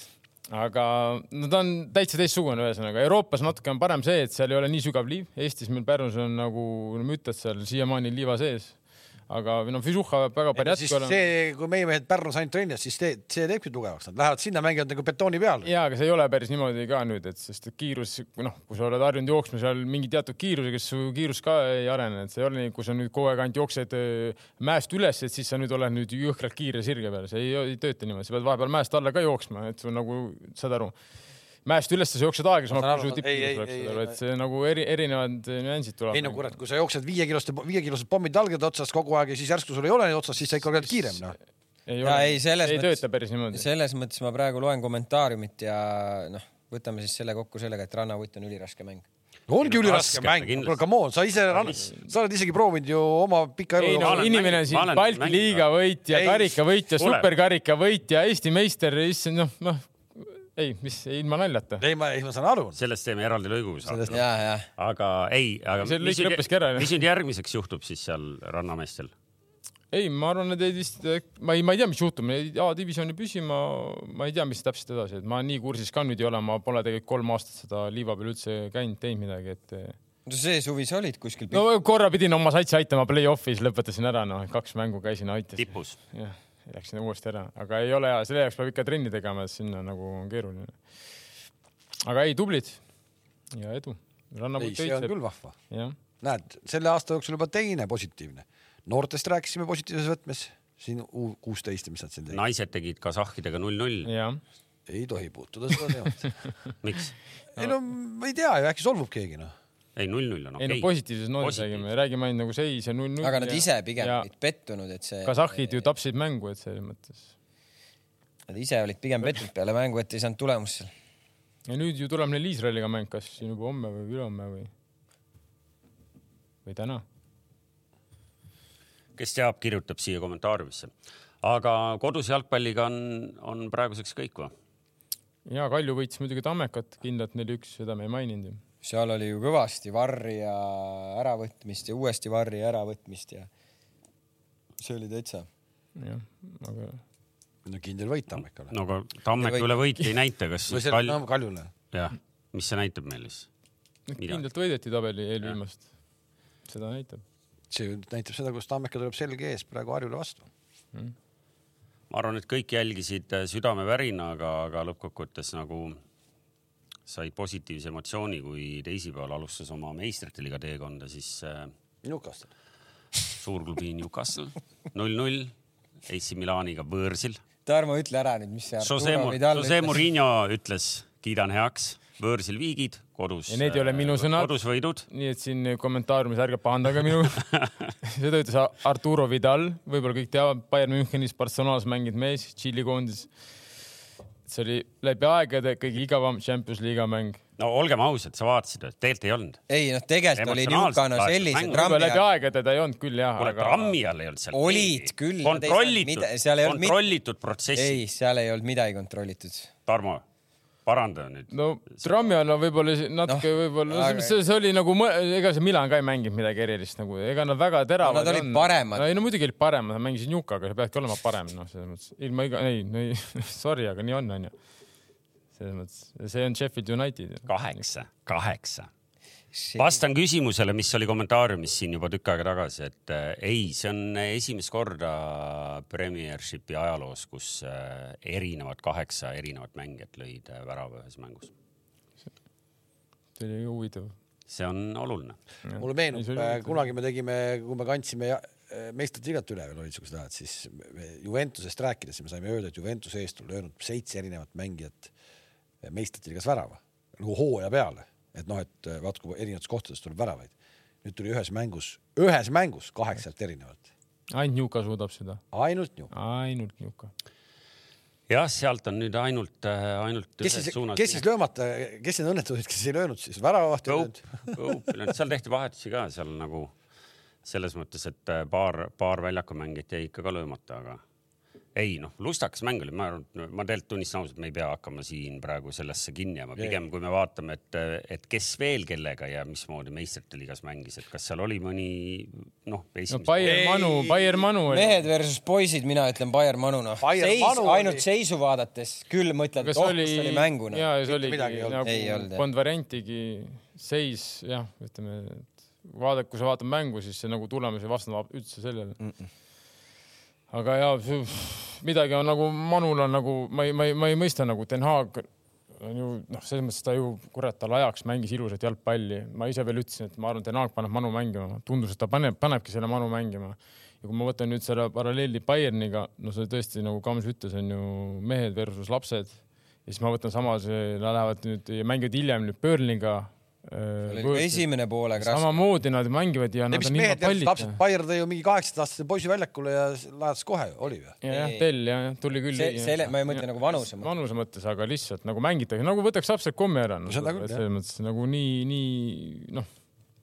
aga no ta on täitsa teistsugune , ühesõnaga Euroopas natuke on parem see , et seal ei ole nii sügav liiv , Eestis meil Pärnus on nagu no, müttad seal siiamaani liiva sees , aga no Fisuha peab väga palju siis jätku olema . see , kui meie mehed Pärnus ainult trennis , siis see , see teebki tugevaks , nad lähevad sinna , mängivad nagu betooni peal . ja , aga see ei ole päris niimoodi ka nüüd , et sest et kiirus , noh , kui sa oled harjunud jooksma seal mingi teatud kiirusega , siis su kiirus ka ei arene , et see ei ole nii , kui sa nüüd kogu aeg ainult jooksed öö, mäest üles , et siis sa nüüd oled nüüd jõhkralt kiire sirge peal , see ei, ei tööta niimoodi , sa pead vahepeal mäest alla ka jooksma , et sul nagu , saad aru , mäest üles sa jooksed Ma saan aeglasemalt , aru, kui su ei, ei, tippkiirus oleks , ei, saad aru , ei, et see nagu eri , erinevad nüansid nagu. tulevad . ei nagu- no kurat , kui sa jooksed viiekiloste , viiekilosed pommid jalgade otsas kogu aeg ja siis järsku sul ei ole neid otsas , siis sa ikka oled kiirem noh . ei Jaa, ei, selles ei mõttes- tööta päris niimoodi . selles mõttes ma praegu loen kommentaariumit ja noh , võtame siis selle kokku sellega , et Rannavutt on üliraske mäng . ongi Ei no üliraske raske, mäng , kindlasti. kuule come on , sa ise , sa oled isegi proovinud ju oma pika elu ei no ma olen inimene mänginud- siin ma olen Balti mänginud. liiga võitja Ei. , karika võitja , Pole. superkarika võitja , Eesti meister , issand noh , noh ei , mis ei, ilma naljata . ei , ma , ei ma saan aru . sellest teeme eraldi lõigu . Sellest- ja , ja aga ei , aga See mis lõik nüüd- lõppeski ära, jah. mis nüüd järgmiseks juhtub siis seal rannameestel ? ei , ma arvan , nad jäid vist , ma ei , ma ei tea , mis juhtub , A-divisjoni püsima , ma ei tea , mis täpselt edasi , et ma nii kursis ka nüüd ei ole , ma pole tegelikult kolm aastat seda liiva peal üldse käinud , teinud midagi , et no see suvi sa olid kuskil no korra pidin oma satsi aitama play-off'is , lõpetasin ära , noh , kaks mängu käisin , aitasin . tipus . jah , läksin uuesti ära , aga ei ole hea , selle jaoks peab ikka trenni tegema , et sinna nagu on keeruline . aga ei , tublid ja edu . Nagu ei , see on küll vahva . jah , näed , selle aasta jooksul juba teine positiivne . noortest rääkisime positiivses võtmes , siin U kuusteist , mis nad siin tegid . naised tegid kasahhidega null-null . jah . ei tohi puutuda seda teemat . miks ? ei no ma ei tea ju , äkki solvub keegi noh . ei , null-null on ei no okei okay. . positiivses noodis Positiivses. räägime , räägime ainult nagu seis ja null-null . aga nad ise pigem ja olid pettunud , et see , kasahhid ju tapsid mängu , et selles mõttes . Nad ise olid pigem petnud peale mängu , et ei saanud tulemust seal . ja nüüd ju tuleb neil Iisraeliga mäng , kas siin juba homme või ülehomme või , või täna . kes teab , kirjutab siia kommentaariumisse . aga kodus jalgpalliga on , on praeguseks kõik või ? ja Kalju võitis muidugi Tammekat kindlalt neli-üks , seda me ei maininud ju . seal oli ju kõvasti varri ja äravõtmist ja uuesti varri ja äravõtmist ja see oli täitsa . jah , aga no kindel võit Tammekale . no aga Tammeka Või- üle võit ei näita , kas või siis selle Kalju no, , Kaljule . jah , mis see näitab meile siis ? Mida? Noh, kindlalt võideti tabeli eelviimast . seda näitab . see ju näitab seda , kuidas Tammeka tuleb selge ees praegu Harjule vastu . Mm. ma arvan , et kõik jälgisid äh, südamevärinaga , aga lõppkokkuvõttes nagu said positiivse emotsiooni , kui teisipäeval alustas oma meistrite liiga teekonda , siis äh, Newcastle . suurklubi Newcastle null-null AC Milaniga võõrsil . Tarmo , ütle ära nüüd , mis see Jose Arturo Mu- Vidal Jose Mourinho ütles , kiidan heaks , võõrsil viigid , kodus . Ja need ei ole minu sõnad. kodus võidud . nii et siin kommentaariumis ärge pahandage minuga . seda ütles Arturo Vidal , võib-olla kõik teavad , Bayern Münchenis Barcelonas mänginud mees , Tšiili koondis . see oli läbi aegade kõige igavam Champions liiga mäng . no olgem ausad , sa vaatasid , tegelikult ei olnud . ei noh , tegelikult oli Emotsionaalselt Newcastle laetud sellised mäng. trammi läbi all aegade ta ei olnud küll jah , kuule , aga trammi all ei olnud seal . Olid küll, nad ei saanud kontrollitud mida- , seal ei olnud mid- kontrollitud protsessi . ei , seal ei olnud midagi kontrollitud . Tarmo , paranda nüüd . no trammi all on võib-olla isi- natuke Noh, no, võib-olla aga- no, , see, see oli nagu , ega see Milan ka ei mänginud midagi erilist nagu , ega nad väga teravad . nad olid paremad. ei no muidugi olid paremad , nad mängisid Jukaga , sa peadki olema parem , noh , selles mõttes ilma iga , ei , no ei , sorry , aga nii on , onju . selles mõttes , see on Sheffield United . kaheksa , kaheksa . vastan küsimusele , mis oli kommentaariumis siin juba tükk aega tagasi , et äh, ei , see on esimest korda Premiershipi ajaloos , kus äh, erinevad kaheksa erinevat mängijat lõid äh, värava ühes mängus . see oli ju huvitav . see on oluline . mulle meenub äh, Ei, see , oli huvitav. kunagi me tegime , kui me kandsime ja- äh, meistrite liigat üle veel olid siuksed ajad , siis me- me Juventusest rääkides me saime öelda , et Juventuse eest on löönud seitse erinevat mängijat meistrite liigas värava nagu hooaja peale , et noh , et äh, vaat kui erinevatest kohtadest tuleb väravaid . nüüd tuli ühes mängus , ühes mängus kaheksalt erinevat , ainult Juka suudab seda , ainult ju . ainult Juka . jah , sealt on nüüd ainult , ainult kes siis , kes siis löömata , kes need õnnetud olid , kes ei löönud siis väravavaht ei löönud Cope , Cope , seal tehti vahetusi ka seal nagu selles mõttes , et äh, paar , paar väljakumängijat jäi ikka ka löömata , aga ei noh , lustakas mäng oli , ma arvan , ma tegelikult tunnistan ausalt , me ei pea hakkama siin praegu sellesse kinni jääma , pigem kui me vaatame , et , et kes veel kellega ja mismoodi meistrite liigas mängis , et kas seal oli mõni noh , no esimene no, Bayern Manu , Bayern Manu oli . mehed versus poisid , mina ütlen Bayern Manuna . Bayern seis , Manu oli- ainult seisu vaadates küll mõtled , kas et oh , kas see oli mänguna . jaa , see Mitte oligi midagi ei olnud. nagu Ei olnud, jah. polnud variantigi , seis jah , ütleme , et vaadake , kui sa vaatad mängu , siis see nagu tulemus ei vastanud üldse sellele mm . -mm. aga jaa , midagi on nagu , Manul on nagu , ma ei , ma ei , ma ei mõista nagu Den Haag on ju noh , selles mõttes ta ju kurat , tal ajaks mängis ilusat jalgpalli , ma ise veel ütlesin , et ma arvan , Den Haag paneb Manu mängima , tundus , et ta paneb , panebki selle Manu mängima . ja kui ma võtan nüüd selle paralleeli Bayerniga , no see tõesti nagu Kams ütles , on ju mehed versus lapsed ja siis ma võtan sama , see nad lähevad nüüd ja mängivad hiljem nüüd Berliga . esimene poolega raske . samamoodi nad mängivad ja ja nad mis on ilma mehed järsku pallita lapsed , Bayer tõi ju mingi kaheksateistaastase poisi väljakule ja lajatas kohe , oli või ? ja jah , tell ja jah, tuli küll . see , selle , ma ei mõtle nagu vanuse mõttes . vanuse mõttes , aga lihtsalt nagu mängitakse , nagu võtaks lapsed kommi ära no, . Seda küll, selles mõttes nagu nii , nii noh ,